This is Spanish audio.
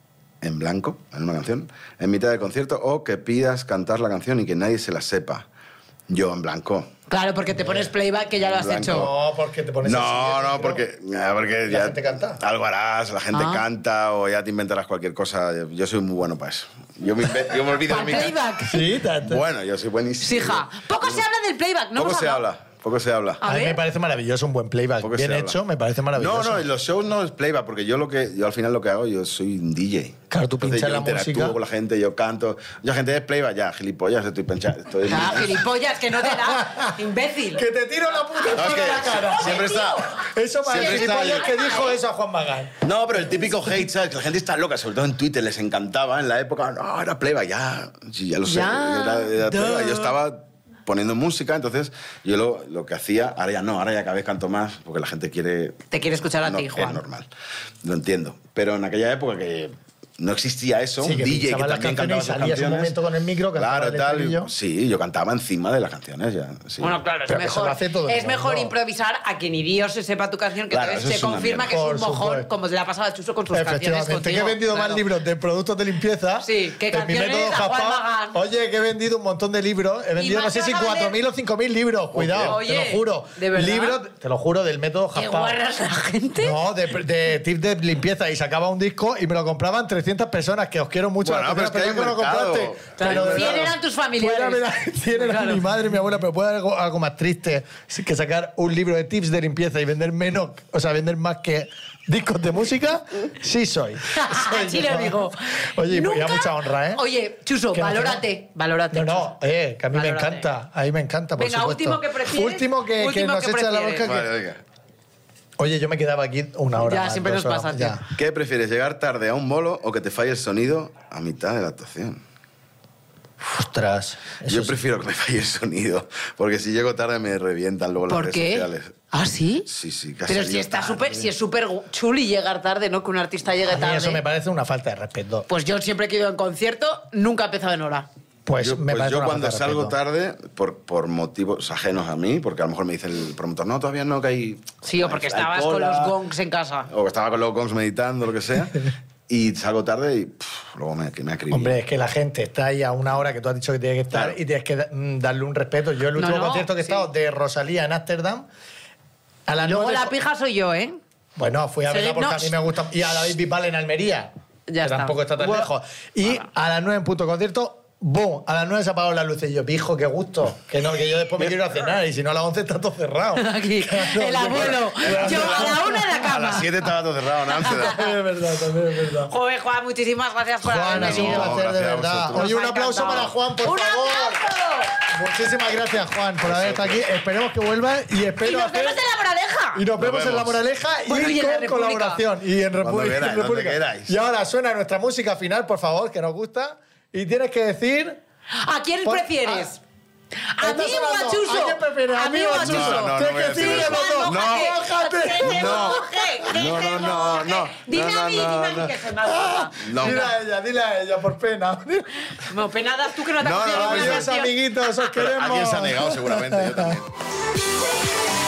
en blanco en una canción, en mitad del concierto, o que pidas cantar la canción y que nadie se la sepa? Yo en blanco. Claro, porque te Eh, pones playback que ya lo has Blanco. hecho. No, porque te pones. al No, siguiente, no, porque, ah, porque La ya gente canta. algo harás, la gente Ah. canta o ya te inventarás cualquier cosa. Yo soy muy bueno para eso. Yo me, inve- yo me olvido de ¿Para mi can- playback? Sí, tanto. Bueno, yo soy buenísimo. Sí, hija. Poco se habla del playback, ¿no? Poco hemos se hablado. Ah, habla, poco se habla. A A, mí ver. me parece maravilloso un buen playback. Poco Bien se habla. hecho, me parece maravilloso. No, no, en los shows no es playback, porque yo lo que yo al final lo que hago, yo soy un DJ. Claro, tú Entonces, pinchas yo la interactúo música. con la gente, yo canto. Yo gente es playback, ya, gilipollas, estoy pinchando. Estoy Ah, gilipollas, que no te da. Imbécil. Que te tiro la puta No, es espina en la cara. que siempre está. Eso para el siempre está gilipollas el- que dijo eso a Juan Magán. No, pero el típico hate, ¿sabes? Que la gente está loca, sobre todo en Twitter, les encantaba en la época. No, era playback, ya. Sí, ya lo sé. Ya, Era- era duh. playback. Yo estaba poniendo música, entonces yo lo, lo que hacía, ahora ya no, ahora ya cada vez canto más, porque la gente quiere Te quiere escuchar a No, ti, Juan. Es normal, lo entiendo. Pero en aquella época que no existía eso, Sí, un que DJ que pinchabas las también cantaba canciones y sus salías un canciones. momento con el micro, cantabas claro, el tal. estribillo. sí, yo cantaba encima de las canciones ya. sí. Bueno, claro, es Pero que eso mejor. lo hace todo el es mundo. mejor improvisar a quien ni Dios se sepa tu canción, que Claro, entonces eso se es una confirma mierda. que es un Por mojón, supuesto. como le ha pasado a Chuso con sus canciones. Efectivamente, que he contigo, vendido claro. más libros de productos de limpieza. Sí, que de mi canciones método a Juan Japón. Magán. Oye, que he vendido un montón de libros. He vendido, no más sé te si vas a 4.000 o 5.000 libros. Cuidado, te Oye, lo juro. ¿de verdad? Libros, te lo juro, del método ¿Qué Japón. guarras la gente? No, de, de tip de limpieza. Y sacaba un disco y me lo compraban 300 personas, que os quiero mucho. Bueno, las pero 300 es que hay personas mercado. que me lo compraste. Claro, Pero de cien verdad, eran tus familiares. fuera de la- cien eran Claro. mi madre y mi abuela, pero puede haber algo, algo más triste que sacar un libro de tips de limpieza y vender menos, o sea, vender más que discos de música. Sí soy. Soy Así yo. lo digo. Oye, y Nunca- a mucha honra, ¿eh? Oye, Chuso, Que no valórate. Valórate. No, no, Chuso. eh, que a mí me Valórate. encanta. A mí me encanta, por Venga, supuesto. último que prefieres. Último que, que Último nos que echa la boca. prefieres. que- Vale, venga. Oye, yo me quedaba aquí una hora. Ya, más, siempre dos nos pasa, horas, tío. ya. ¿Qué prefieres, llegar tarde a un bolo o que te falle el sonido a mitad de la actuación? Ostras. eso Yo es- prefiero que me falle el sonido, porque si llego tarde me revientan luego las ¿Por redes qué? sociales. ¿Ah, sí? Sí, sí, casi. Pero si está súper, si es súper chuli llegar tarde, ¿no? Que un artista A llegue mí tarde. eso me parece una falta de respeto. Pues yo siempre que he ido en concierto, nunca he empezado en hora. Pues yo, me pues parece yo una cuando falta de salgo respeto. tarde, por, por motivos ajenos a mí, porque a lo mejor me dice el promotor, no, todavía no, que hay. Sí, o porque hay estabas con cola", los gongs en casa. O que estaba con los gongs meditando, lo que sea. y salgo tarde y pff, luego me, que me acribillan. Hombre, es que la gente está ahí a una hora que tú has dicho que tiene que estar Claro. y tienes que da- mm, darle un respeto. Yo el No, último no, concierto que he sí. estado de Rosalía en Ámsterdam a las Luego nueve la fue- pija soy yo, ¿eh? Bueno, fui a Se verla le- porque no, a mí me gusta. Y a David Bisbal en Almería. Ya que está. tampoco está tan Buah. lejos. Y a las 9 en punto concierto, ¡boom! A las 9 se apagaron las luces. Y yo, pijo, qué gusto. Que no, que yo después me quiero ir a cenar. Y si no, a las 11 está todo cerrado. Aquí, Claro, el yo- abuelo. Yo a la una en la A las cama. 7 estaba todo cerrado en Ámsterdam. También es verdad, también es verdad. Joder, Juan, muchísimas gracias por Juan, haber ha sido un venido. No, placer de gracias a verdad. vosotros. Oye, un Nos ha aplauso encantado. para Juan, por ¡Un favor. aplauso! Muchísimas gracias, Juan, por haber estado aquí. Esperemos que vuelvas y Y espero nos hacer- vemos en la moraleja. Y nos vemos Nos en La vemos. Moraleja Bueno, y, y en con la República. colaboración. Y en, Repu- Cuando queráis, en donde República. queráis. Y ahora suena nuestra música final, por favor, que nos gusta. Y tienes que decir... ¿A quién Por- ah, prefieres? ¿A Está mí o a sonando. Chuso? ¿A quién prefieres? ¿A mí o a Chuso? No, no, Tienes voy que a decir decir eso. los dos. Juan, No. mójate, que se No. moje, que No, se no, no, moje. no. Dime No, a mí, no, dime a no. mí que se me ha No. Dile a ella, dile a ella, por pena. No, penadas tú que no te has No, cogido no, ninguna no, Adiós, canción. amiguitos, os Pero queremos. alguien se ha negado seguramente, yo también.